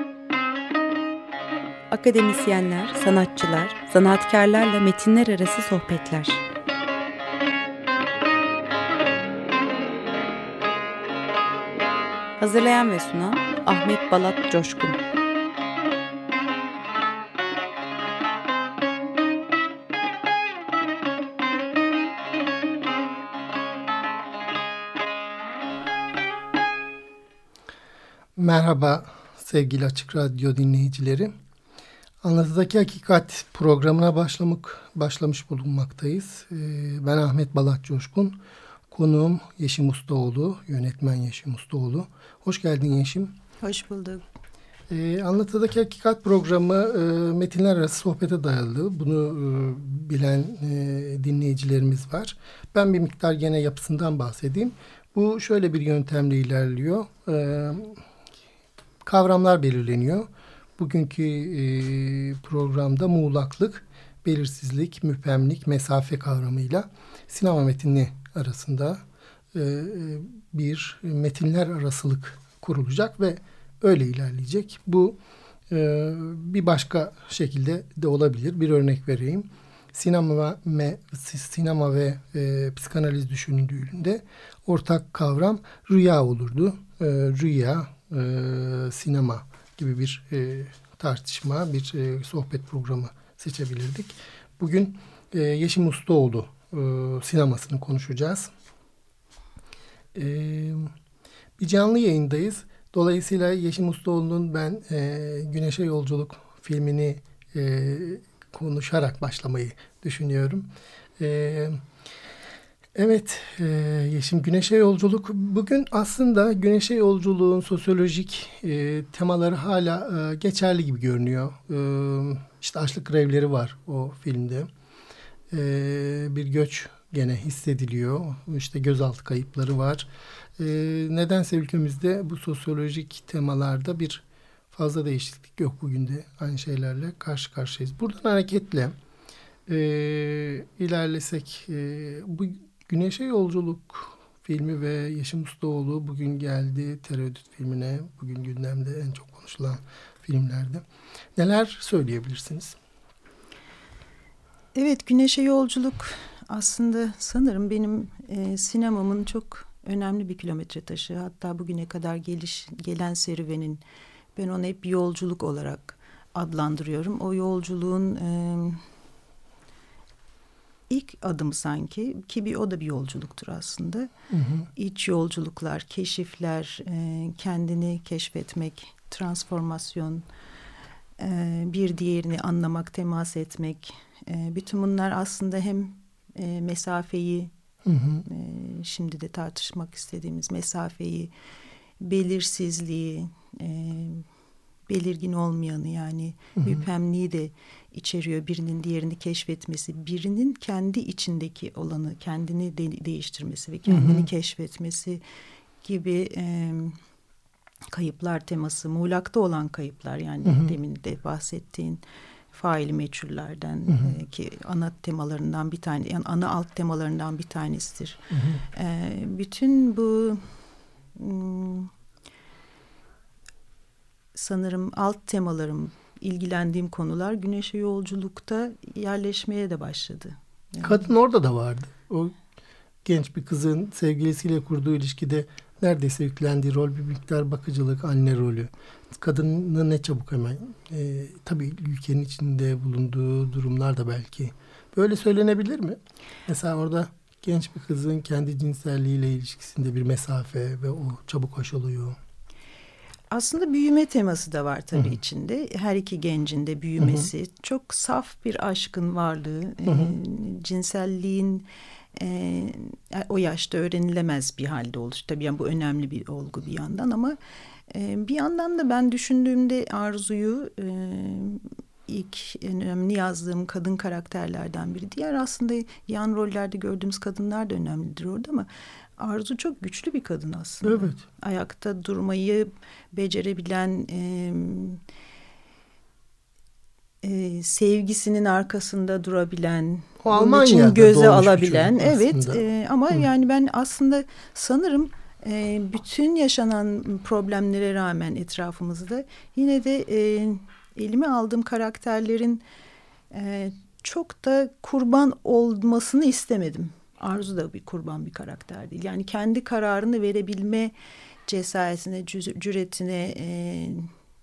Akademisyenler, sanatçılar, sanatkarlarla metinler arası sohbetler. Hazırlayan ve sunan Ahmet Balat Coşkun Merhaba sevgili Açık Radyo dinleyicileri. Anlatıdaki Hakikat programına başlamak başlamış bulunmaktayız. Ee, ben Ahmet Balat Coşkun. Konuğum Yeşim Ustaoğlu, yönetmen Yeşim Ustaoğlu. Hoş geldin Yeşim. Hoş bulduk. Ee, Anlatıdaki Hakikat programı e, metinler arası sohbete dayalı. Bunu e, bilen e, dinleyicilerimiz var. Ben bir miktar gene yapısından bahsedeyim. Bu şöyle bir yöntemle ilerliyor. Ee, kavramlar belirleniyor. Bugünkü e, programda muğlaklık, belirsizlik, müphemlik, mesafe kavramıyla sinema metni arasında e, bir metinler arasılık kurulacak ve öyle ilerleyecek. Bu e, bir başka şekilde de olabilir. Bir örnek vereyim. Sinema ve, sinema ve e, psikanaliz düşünüldüğünde ortak kavram rüya olurdu. E, rüya, e, sinema gibi bir e, tartışma, bir e, sohbet programı seçebilirdik. Bugün e, Yeşim Ustaoğlu e, sinemasını konuşacağız. E, bir canlı yayındayız. Dolayısıyla Yeşim Ustaoğlu'nun ben e, Güneşe Yolculuk filmini e, konuşarak başlamayı düşünüyorum. Evet. Evet, e, Yeşim Güneşe Yolculuk. Bugün aslında Güneşe Yolculuğun sosyolojik e, temaları hala e, geçerli gibi görünüyor. E, işte açlık grevleri var o filmde. E, bir göç gene hissediliyor. İşte gözaltı kayıpları var. E, nedense ülkemizde bu sosyolojik temalarda bir fazla değişiklik yok bugün de aynı şeylerle karşı karşıyayız. Buradan hareketle ilerlesek bu Güneşe Yolculuk filmi ve Yeşim Ustaoğlu bugün geldi Tereddüt filmine. Bugün gündemde en çok konuşulan filmlerde. Neler söyleyebilirsiniz? Evet Güneşe Yolculuk aslında sanırım benim e, sinemamın çok önemli bir kilometre taşı. Hatta bugüne kadar geliş, gelen serüvenin ben onu hep yolculuk olarak adlandırıyorum. O yolculuğun... E, ilk adım sanki ki bir o da bir yolculuktur aslında. Hı hı. İç yolculuklar, keşifler, e, kendini keşfetmek, transformasyon, e, bir diğerini anlamak, temas etmek. E, bütün bunlar aslında hem e, mesafeyi, hı hı. E, şimdi de tartışmak istediğimiz mesafeyi, belirsizliği, e, belirgin olmayanı yani hı hı. müphemliği de içeriyor. Birinin diğerini keşfetmesi, birinin kendi içindeki olanı kendini de değiştirmesi ve kendini hı hı. keşfetmesi gibi e, kayıplar teması, muğlakta olan kayıplar yani hı hı. demin de bahsettiğin faili meçhullerden hı hı. E, ki ana temalarından bir tane yani ana alt temalarından bir tanesidir. Hı hı. E, bütün bu hmm, sanırım alt temalarım ilgilendiğim konular güneşe yolculukta yerleşmeye de başladı. Yani. Kadın orada da vardı. O genç bir kızın sevgilisiyle kurduğu ilişkide neredeyse yüklendiği rol bir miktar bakıcılık, anne rolü. Kadının ne çabuk hemen e, tabii ülkenin içinde bulunduğu durumlar da belki böyle söylenebilir mi? Mesela orada genç bir kızın kendi cinselliğiyle ilişkisinde bir mesafe ve o çabuk aşılıyor aslında büyüme teması da var tabii Hı-hı. içinde. Her iki gencin de büyümesi. Hı-hı. Çok saf bir aşkın varlığı. E, cinselliğin e, o yaşta öğrenilemez bir halde oluş. Tabii yani bu önemli bir olgu bir yandan ama e, bir yandan da ben düşündüğümde Arzu'yu e, ilk en önemli yazdığım kadın karakterlerden biri. Diğer aslında yan rollerde gördüğümüz kadınlar da önemlidir orada ama Arzu çok güçlü bir kadın aslında. Evet. Ayakta durmayı becerebilen, e, e, sevgisinin arkasında durabilen, o onun için göze alabilen. Evet e, ama Hı. yani ben aslında sanırım e, bütün yaşanan problemlere rağmen etrafımızda yine de e, elime aldığım karakterlerin e, çok da kurban olmasını istemedim. Arzu da bir kurban bir karakter değil. Yani kendi kararını verebilme cesaretine, cüretine e,